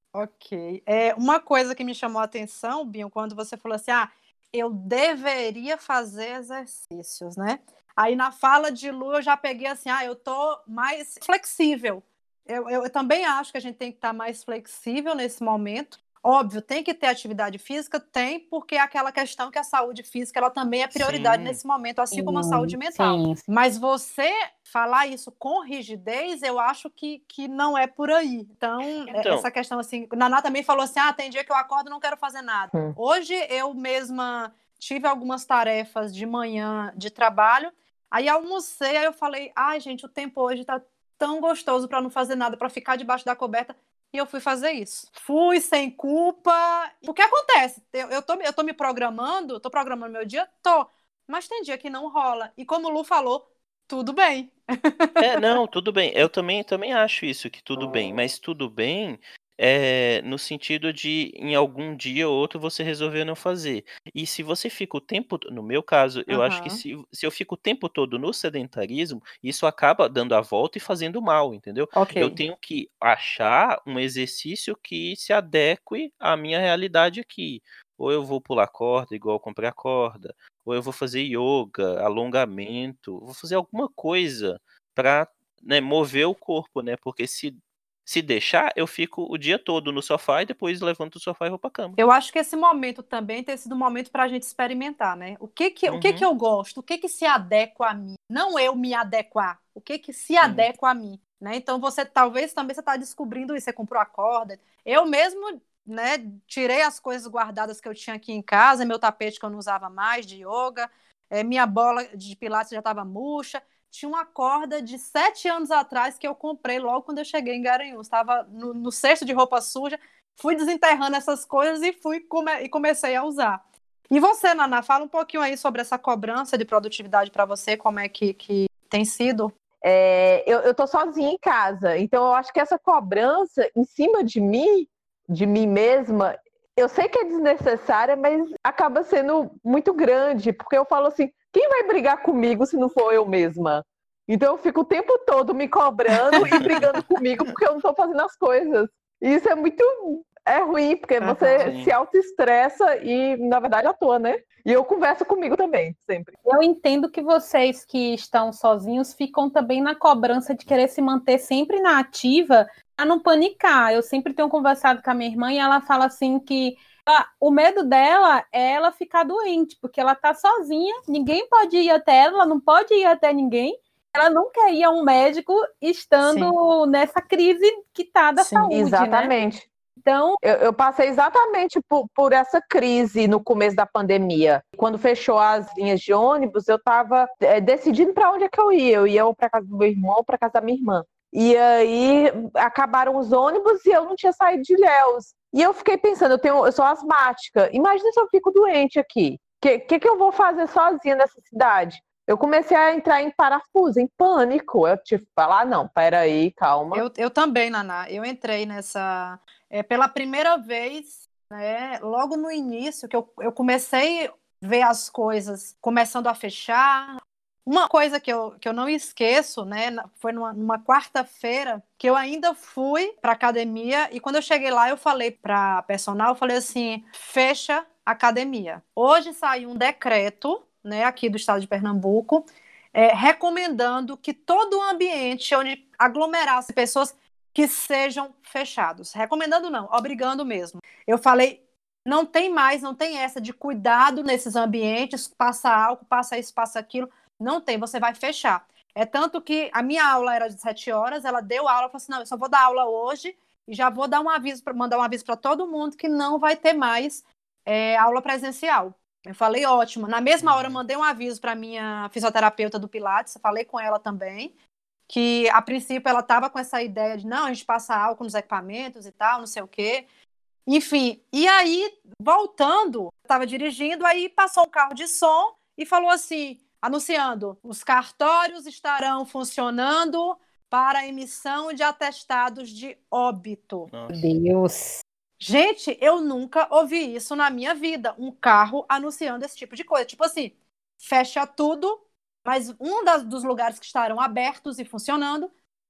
Ok. É, uma coisa que me chamou a atenção, Binho, quando você falou assim: ah, eu deveria fazer exercícios, né? Aí na fala de Lu eu já peguei assim, ah, eu tô mais flexível. Eu, eu, eu também acho que a gente tem que estar tá mais flexível nesse momento. Óbvio, tem que ter atividade física? Tem, porque é aquela questão que a saúde física ela também é prioridade sim. nesse momento, assim sim, como a saúde mental. Sim, Mas você falar isso com rigidez, eu acho que, que não é por aí. Então, é, então, essa questão assim, Naná também falou assim: ah, tem dia que eu acordo e não quero fazer nada. Hum. Hoje eu mesma tive algumas tarefas de manhã de trabalho, aí almocei, aí eu falei: ai, gente, o tempo hoje tá tão gostoso para não fazer nada, para ficar debaixo da coberta e eu fui fazer isso. Fui sem culpa. O que acontece? Eu, eu, tô, eu tô me programando, tô programando meu dia? Tô. Mas tem dia que não rola. E como o Lu falou, tudo bem. É, não, tudo bem. Eu também, também acho isso, que tudo bem. Mas tudo bem é, no sentido de em algum dia ou outro você resolver não fazer. E se você fica o tempo, no meu caso, eu uhum. acho que se, se eu fico o tempo todo no sedentarismo, isso acaba dando a volta e fazendo mal, entendeu? Okay. Eu tenho que achar um exercício que se adeque à minha realidade aqui. Ou eu vou pular corda, igual eu comprei a corda, ou eu vou fazer yoga, alongamento, vou fazer alguma coisa para né, mover o corpo, né? Porque se se deixar, eu fico o dia todo no sofá e depois levanto do sofá e vou pra cama. Eu acho que esse momento também tem sido um momento para a gente experimentar, né? O que que, uhum. o que que eu gosto? O que que se adequa a mim? Não eu me adequar. O que que se adequa a mim? Né? Então você talvez também você está descobrindo isso. Você comprou a corda. Eu mesmo, né? Tirei as coisas guardadas que eu tinha aqui em casa, meu tapete que eu não usava mais de yoga, é, minha bola de pilates já estava murcha tinha uma corda de sete anos atrás que eu comprei logo quando eu cheguei em Garanhuns. Estava no, no cesto de roupa suja, fui desenterrando essas coisas e fui come e comecei a usar. E você, Naná, fala um pouquinho aí sobre essa cobrança de produtividade para você, como é que, que tem sido? É, eu, eu tô sozinha em casa, então eu acho que essa cobrança em cima de mim, de mim mesma, eu sei que é desnecessária, mas acaba sendo muito grande, porque eu falo assim, quem vai brigar comigo se não for eu mesma? Então eu fico o tempo todo me cobrando e brigando comigo porque eu não estou fazendo as coisas. E isso é muito é ruim, porque você se autoestressa e, na verdade, atua, né? E eu converso comigo também, sempre. Eu entendo que vocês que estão sozinhos ficam também na cobrança de querer se manter sempre na ativa para não panicar. Eu sempre tenho conversado com a minha irmã e ela fala assim que ela, o medo dela é ela ficar doente, porque ela tá sozinha, ninguém pode ir até ela, ela não pode ir até ninguém. Ela não quer ir a um médico estando Sim. nessa crise que tá da Sim, saúde. Né? Exatamente. Né? Então, eu, eu, passei exatamente por, por, essa crise no começo da pandemia. Quando fechou as linhas de ônibus, eu estava é, decidindo para onde é que eu ia. Eu ia ou para casa do meu irmão ou para casa da minha irmã. E aí acabaram os ônibus e eu não tinha saído de Léus. E eu fiquei pensando, eu, tenho, eu sou asmática, imagina se eu fico doente aqui. O que, que, que eu vou fazer sozinha nessa cidade? Eu comecei a entrar em parafuso, em pânico. Eu tive que falar, não, peraí, calma. Eu, eu também, Naná. Eu entrei nessa. É, pela primeira vez, né, logo no início, que eu, eu comecei ver as coisas começando a fechar, uma coisa que eu, que eu não esqueço, né, foi numa, numa quarta-feira que eu ainda fui para academia e quando eu cheguei lá eu falei para personal, eu falei assim, fecha academia. Hoje saiu um decreto, né, aqui do estado de Pernambuco, é, recomendando que todo o ambiente onde aglomerasse pessoas que sejam fechados. Recomendando não, obrigando mesmo. Eu falei, não tem mais, não tem essa de cuidado nesses ambientes, passa álcool, passa isso, passa aquilo. Não tem, você vai fechar. É tanto que a minha aula era de sete horas, ela deu aula, falou assim: não, eu só vou dar aula hoje e já vou dar um aviso, para mandar um aviso para todo mundo que não vai ter mais é, aula presencial. Eu falei, ótimo. Na mesma hora, eu uhum. mandei um aviso para minha fisioterapeuta do Pilates, falei com ela também, que a princípio ela estava com essa ideia de não, a gente passa álcool nos equipamentos e tal, não sei o quê. Enfim, e aí, voltando, estava dirigindo, aí passou um carro de som e falou assim: anunciando: os cartórios estarão funcionando para emissão de atestados de óbito. Nossa. Deus. Gente, eu nunca ouvi isso na minha vida. Um carro anunciando esse tipo de coisa. Tipo assim, fecha tudo, mas um das, dos lugares que estarão abertos e funcionando